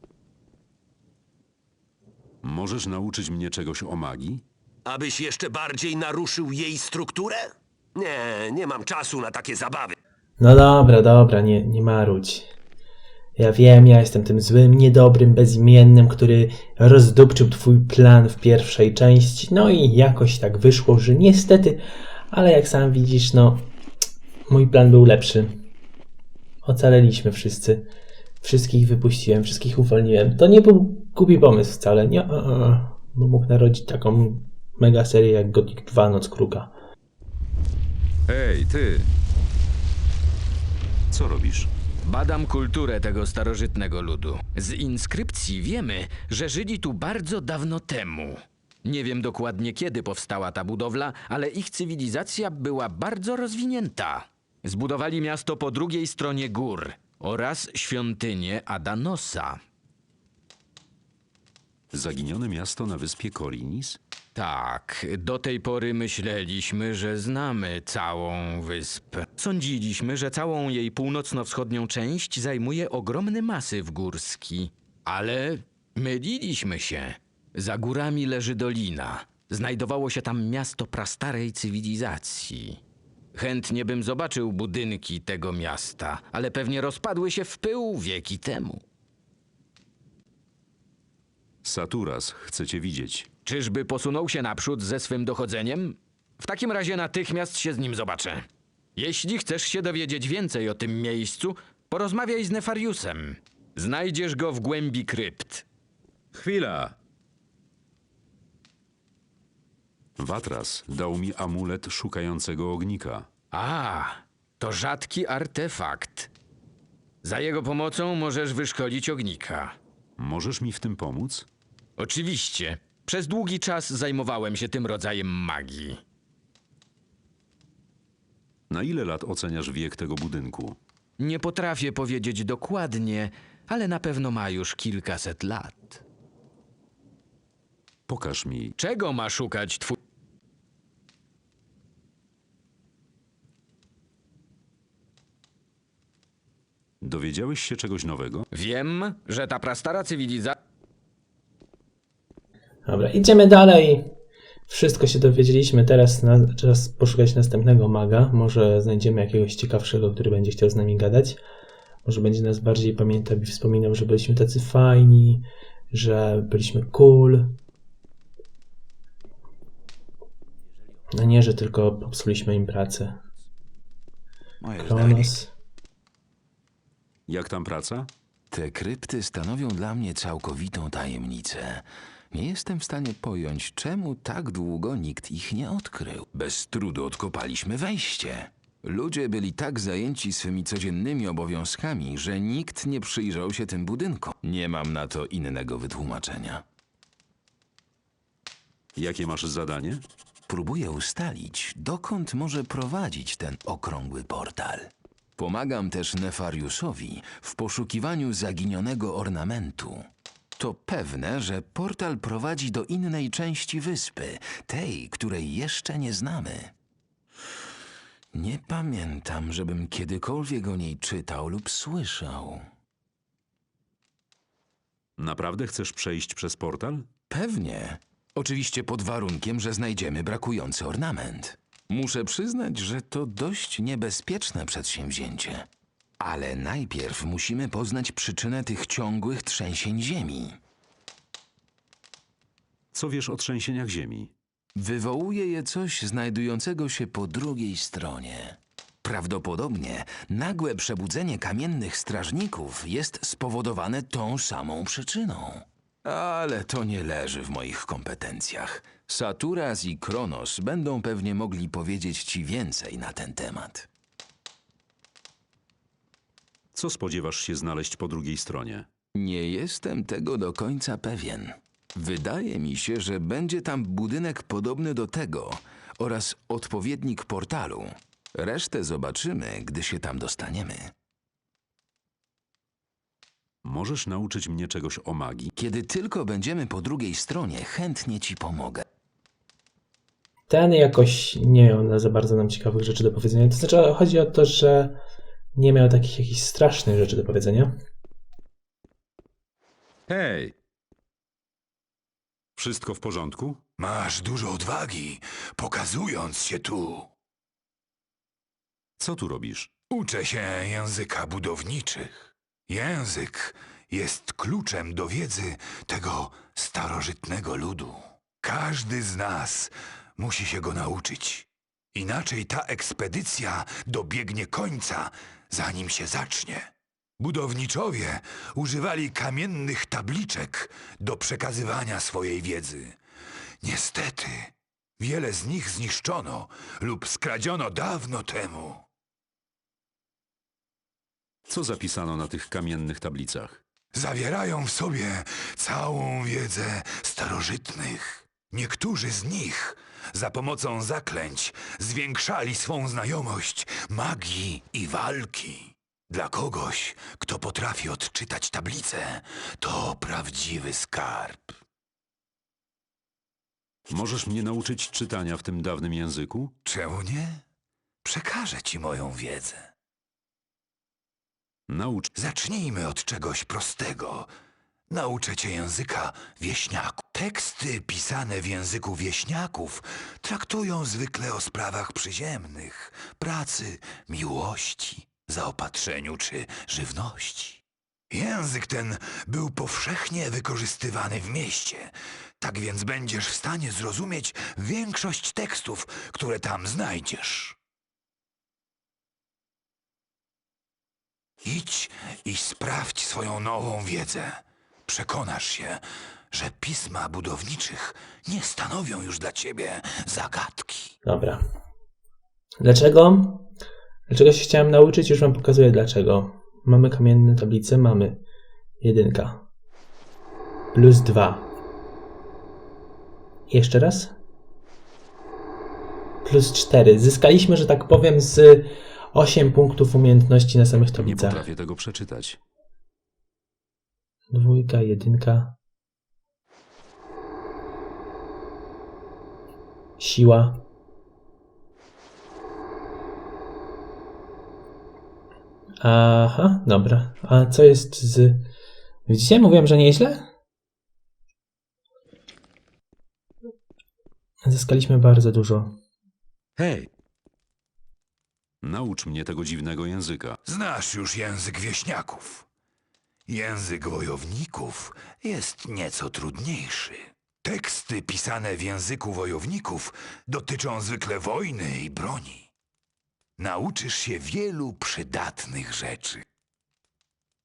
Możesz nauczyć mnie czegoś o magii? Abyś jeszcze bardziej naruszył jej strukturę? Nie, nie mam czasu na takie zabawy. No dobra, dobra, nie, nie marudź. Ja wiem, ja jestem tym złym, niedobrym, bezimiennym, który rozdupczył twój plan w pierwszej części. No i jakoś tak wyszło, że niestety, ale jak sam widzisz, no, mój plan był lepszy. Ocaleliśmy wszyscy. Wszystkich wypuściłem, wszystkich uwolniłem. To nie był głupi pomysł wcale, nie, a, a, bo mógł narodzić taką mega serię jak Gothic 2 Noc Kruka. Ej, ty! Co robisz? Badam kulturę tego starożytnego ludu. Z inskrypcji wiemy, że żyli tu bardzo dawno temu. Nie wiem dokładnie kiedy powstała ta budowla, ale ich cywilizacja była bardzo rozwinięta. Zbudowali miasto po drugiej stronie gór oraz świątynię Adanosa. Zaginione miasto na wyspie Korinis? Tak, do tej pory myśleliśmy, że znamy całą wyspę. Sądziliśmy, że całą jej północno-wschodnią część zajmuje ogromny masyw górski. Ale myliliśmy się. Za górami leży dolina. Znajdowało się tam miasto prastarej cywilizacji. Chętnie bym zobaczył budynki tego miasta, ale pewnie rozpadły się w pył wieki temu. Saturas chce cię widzieć. Czyżby posunął się naprzód ze swym dochodzeniem? W takim razie natychmiast się z nim zobaczę. Jeśli chcesz się dowiedzieć więcej o tym miejscu, porozmawiaj z Nefariusem. Znajdziesz go w głębi krypt. Chwila! Watras dał mi amulet szukającego ognika. A, to rzadki artefakt. Za jego pomocą możesz wyszkolić ognika. Możesz mi w tym pomóc? Oczywiście. Przez długi czas zajmowałem się tym rodzajem magii. Na ile lat oceniasz wiek tego budynku? Nie potrafię powiedzieć dokładnie, ale na pewno ma już kilkaset lat. Pokaż mi. Czego ma szukać twój. Dowiedziałeś się czegoś nowego? Wiem, że ta prastara cywilizacja. Dobra, idziemy dalej. Wszystko się dowiedzieliśmy. Teraz na, czas poszukać następnego maga. Może znajdziemy jakiegoś ciekawszego, który będzie chciał z nami gadać. Może będzie nas bardziej pamiętał i wspominał, że byliśmy tacy fajni, że byliśmy cool. No nie, że tylko popsuliśmy im pracę. Kronos. Jak tam praca? Te krypty stanowią dla mnie całkowitą tajemnicę. Nie jestem w stanie pojąć, czemu tak długo nikt ich nie odkrył. Bez trudu odkopaliśmy wejście. Ludzie byli tak zajęci swymi codziennymi obowiązkami, że nikt nie przyjrzał się tym budynkom. Nie mam na to innego wytłumaczenia. Jakie masz zadanie? Próbuję ustalić, dokąd może prowadzić ten okrągły portal. Pomagam też Nefariusowi w poszukiwaniu zaginionego ornamentu. To pewne, że portal prowadzi do innej części wyspy, tej, której jeszcze nie znamy. Nie pamiętam, żebym kiedykolwiek o niej czytał lub słyszał. Naprawdę chcesz przejść przez portal? Pewnie. Oczywiście pod warunkiem, że znajdziemy brakujący ornament. Muszę przyznać, że to dość niebezpieczne przedsięwzięcie. Ale najpierw musimy poznać przyczynę tych ciągłych trzęsień ziemi. Co wiesz o trzęsieniach ziemi? Wywołuje je coś znajdującego się po drugiej stronie. Prawdopodobnie nagłe przebudzenie kamiennych strażników jest spowodowane tą samą przyczyną. Ale to nie leży w moich kompetencjach. Saturas i Kronos będą pewnie mogli powiedzieć ci więcej na ten temat. Co spodziewasz się znaleźć po drugiej stronie? Nie jestem tego do końca pewien. Wydaje mi się, że będzie tam budynek podobny do tego oraz odpowiednik portalu. Resztę zobaczymy, gdy się tam dostaniemy. Możesz nauczyć mnie czegoś o magii? Kiedy tylko będziemy po drugiej stronie, chętnie ci pomogę. Ten jakoś nie miał na za bardzo nam ciekawych rzeczy do powiedzenia. To znaczy, chodzi o to, że nie miał takich jakichś strasznych rzeczy do powiedzenia. Hej! Wszystko w porządku? Masz dużo odwagi, pokazując się tu. Co tu robisz? Uczę się języka budowniczych. Język jest kluczem do wiedzy tego starożytnego ludu. Każdy z nas musi się go nauczyć. Inaczej ta ekspedycja dobiegnie końca, zanim się zacznie. Budowniczowie używali kamiennych tabliczek do przekazywania swojej wiedzy. Niestety, wiele z nich zniszczono lub skradziono dawno temu. Co zapisano na tych kamiennych tablicach? Zawierają w sobie całą wiedzę starożytnych. Niektórzy z nich za pomocą zaklęć zwiększali swą znajomość magii i walki. Dla kogoś, kto potrafi odczytać tablicę, to prawdziwy skarb. Możesz mnie nauczyć czytania w tym dawnym języku? Czemu nie? Przekażę ci moją wiedzę. Naucz. Zacznijmy od czegoś prostego. Nauczę cię języka wieśniaków. Teksty pisane w języku wieśniaków traktują zwykle o sprawach przyziemnych, pracy, miłości, zaopatrzeniu czy żywności. Język ten był powszechnie wykorzystywany w mieście, tak więc będziesz w stanie zrozumieć większość tekstów, które tam znajdziesz. Idź i sprawdź swoją nową wiedzę. Przekonasz się, że pisma budowniczych nie stanowią już dla ciebie zagadki. Dobra. Dlaczego? Dlaczego się chciałem nauczyć? Już wam pokazuję dlaczego. Mamy kamienne tablice, mamy jedynka. Plus dwa. Jeszcze raz. Plus cztery. Zyskaliśmy, że tak powiem, z 8 punktów umiejętności na samych Nie tablicach. potrafię tego przeczytać. Dwójka, jedynka. Siła. Aha, dobra. A co jest z. Widzicie, mówiłem, że nieźle? Zyskaliśmy bardzo dużo. Hej! Naucz mnie tego dziwnego języka. Znasz już język wieśniaków. Język wojowników jest nieco trudniejszy. Teksty pisane w języku wojowników dotyczą zwykle wojny i broni. Nauczysz się wielu przydatnych rzeczy.